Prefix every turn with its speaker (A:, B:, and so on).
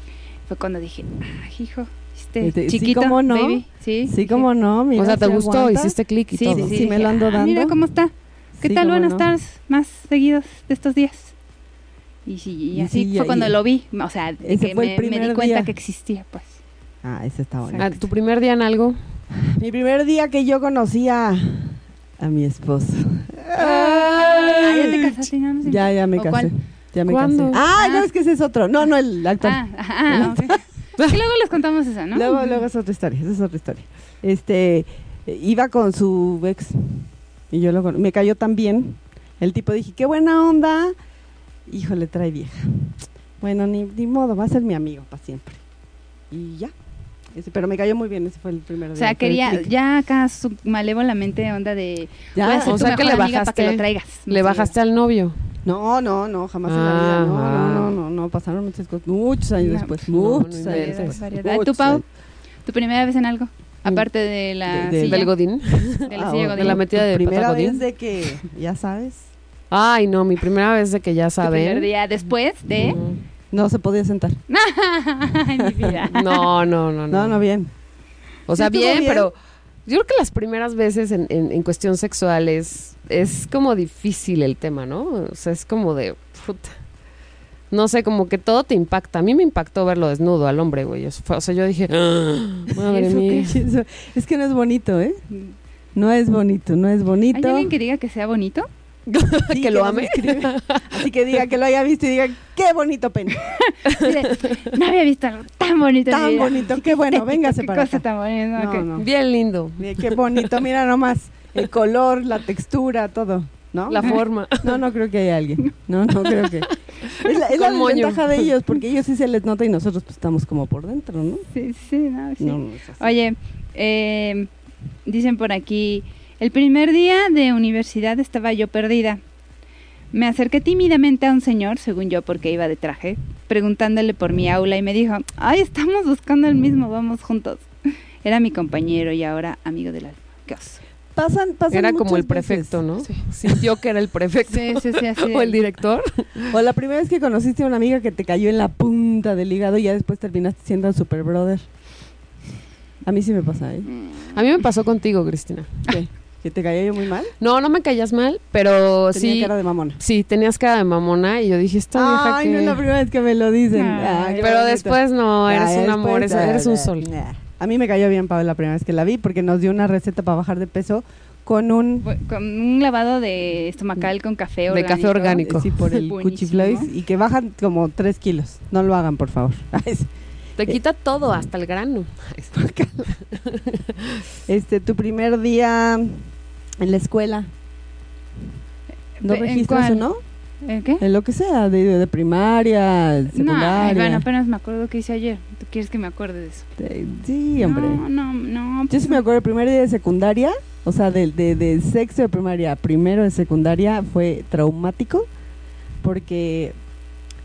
A: Fue cuando dije, ay, hijo, este
B: Este, sí,
A: chiquito,
B: cómo no.
A: baby". Sí,
B: sí,
A: dije,
B: como no, mira.
C: o sea, te
B: si
C: gustó,
B: aguanta.
C: hiciste clic y
A: Sí,
C: todo.
A: sí, sí,
B: Sí, me
A: dije,
B: lo ando
A: "Ah, Mira
B: dando".
A: cómo está. ¿Qué
B: Sí,
A: tal?
B: cómo
A: Buenas
B: no.
A: tardes, más seguidos de estos días. Y, sí, y
B: Y
A: así
B: sí,
A: fue
B: y-
A: cuando lo vi, o sea, de
B: Ese
A: que
B: fue el
A: me, me
B: primer
A: di cuenta
B: día.
A: que existía, pues.
B: Ah, ese está bonito.
C: Ah, tu primer día en algo.
B: Mi primer día que yo conocí a, a mi esposo.
A: Ah, ya te casaste, no, no sé. Ah,
B: Ya, ya me
A: ¿O
B: casé.
A: cuál?
B: Ya me
C: ¿Cuándo?
B: casé. Ah,
A: Ah.
B: no, es que ese es otro. No, no, el actor.
A: Ah, ah, ok. Y luego les contamos esa, ¿no?
B: Luego, luego es otra historia, esa es otra historia. Este, eh, iba con su ex y yo lo con- me cayó tan bien. El tipo dije, qué buena onda. Híjole, trae vieja. Bueno, ni, ni modo, va a ser mi amigo para siempre. Y ya. Ese- pero me cayó muy bien, ese fue el primer
A: O
B: día.
A: sea,
B: fue el
A: quería,
B: click.
A: ya acá su malévolamente onda de,
B: Ya,
A: voy a ser
C: o
A: tu
C: sea, que
A: mejor
C: le
A: amiga para que
C: bajaste-
A: lo traigas.
C: Le bajaste al novio.
B: No, no, no, jamás en la vida. No,
C: Ajá.
B: no, no, no, no, pasaron muchas cosas. Muchos
A: No,
B: años después.
C: no, no
B: Muchos años
C: inventes.
B: después.
A: Variedad.
B: muchos
A: ¿Tú, Pau?
B: años.
A: ¿Tu primera vez en algo? Aparte de la
B: Mm. De- de-
A: silla,
C: Del Godín.
A: de la silla
B: Ah, o-
C: De
A: Godín.
C: la metida de
B: Primera
C: pata Godín.
B: vez de que, ya sabes,
C: Ay, no, mi primera vez de que ya
A: Tu primer
C: saben.
A: día después de...
B: no se podía sentar.
A: Ay, mi vida.
C: No, no, no, no.
B: No, no, bien.
C: O sea,
B: Sí, estuvo
C: bien,
B: bien.
C: pero yo creo que las primeras veces en, en- en cuestión sexual es, es como difícil el tema, ¿no? O sea, es como de... puta. No sé, como que todo te impacta. A mí me impactó verlo desnudo al hombre, güey. Eso fue- o sea, yo dije... "Ah, Madre
A: ¿Eso
C: mía.
B: Eso- Es que no es bonito, ¿eh? No es bonito, no es
A: ¿Hay
B: bonito.
A: alguien que diga que sea bonito?
B: Sí,
C: que lo
B: nos
C: ame.
B: escribe. Así que diga que lo haya visto y diga, qué bonito pene.
A: Así de, no había visto algo tan bonito. en mi
B: Tan
A: vida.
B: bonito, qué bueno, véngase
A: Qué
B: para
A: cosa
B: acá.
A: tan bonita.
B: No,
A: que-
B: no.
C: Bien lindo.
B: Mira, Qué bonito, mira nomás. El color, la textura, todo, ¿no?
C: La forma.
B: No, no creo que haya alguien. No, no creo que. Es la, es la
C: Con moño.
B: desventaja de ellos, porque ellos sí se les nota y nosotros pues, estamos como por dentro, ¿no?
A: Sí, sí, no, sí.
B: No, no es así.
A: Oye, eh, dicen por aquí, el primer día de universidad estaba yo perdida. Me acerqué tímidamente a un señor, según yo porque iba de traje, preguntándole por mi aula y me dijo, ay, estamos buscando el mismo, vamos juntos. Era mi compañero y ahora amigo del alma. Qué oso.
B: Pasan, pasan
C: Era como
B: muchas
C: el prefecto,
B: veces.
C: ¿no? Sintió que era el prefecto.
A: Sí, sí, sí, así
C: o
A: de-
C: el director.
B: O la primera vez que conociste a una amiga que te cayó en la punta del hígado y ya después terminaste siendo el super brother. A mí sí me pasa, ¿eh?
C: A mí me pasó contigo, Cristina.
B: ¿Qué? ¿Que te cayó yo muy mal?
C: No, no me callas mal, pero
B: Tenía
C: Pues sí.
B: cara de mamona.
C: Sí, tenías cara de mamona y yo dije, esta vieja
B: Ay,
C: que...
B: no es la primera vez que me lo dicen.
A: Ay,
B: Ah, qué
C: Pero
B: bonito.
C: después no,
B: Ya,
C: eres
B: ya
C: un amor,
B: después,
C: eres,
B: ah,
C: eres un
B: nah,
C: sol.
B: nah. A mí me cayó bien Pau la primera vez que la vi porque nos dio una receta para bajar de peso con un
A: Fue Con un lavado de estomacal con café
C: De
A: orgánico.
C: café orgánico.
B: sí, por el
A: Buenísimo.
B: cuchiflois y que bajan como 3 kilos. No lo hagan, por favor.
C: Te quita todo, hasta el grano.
B: Este, tu primer día en la escuela. ¿No
A: ¿En
B: registras o
A: cuál?
B: no?
A: ¿Eh, ¿Qué?
B: En lo que sea, de, de primaria,
A: No, ay,
B: secundaria.
A: bueno, apenas me acuerdo que hice ayer. ¿Tú quieres que me acuerde de eso?
B: Eh, Sí, hombre.
A: No, no, no.
B: Yo sí me acuerdo, el primer día de secundaria, o sea, del de, de sexto de primaria, a primero de secundaria, fue traumático porque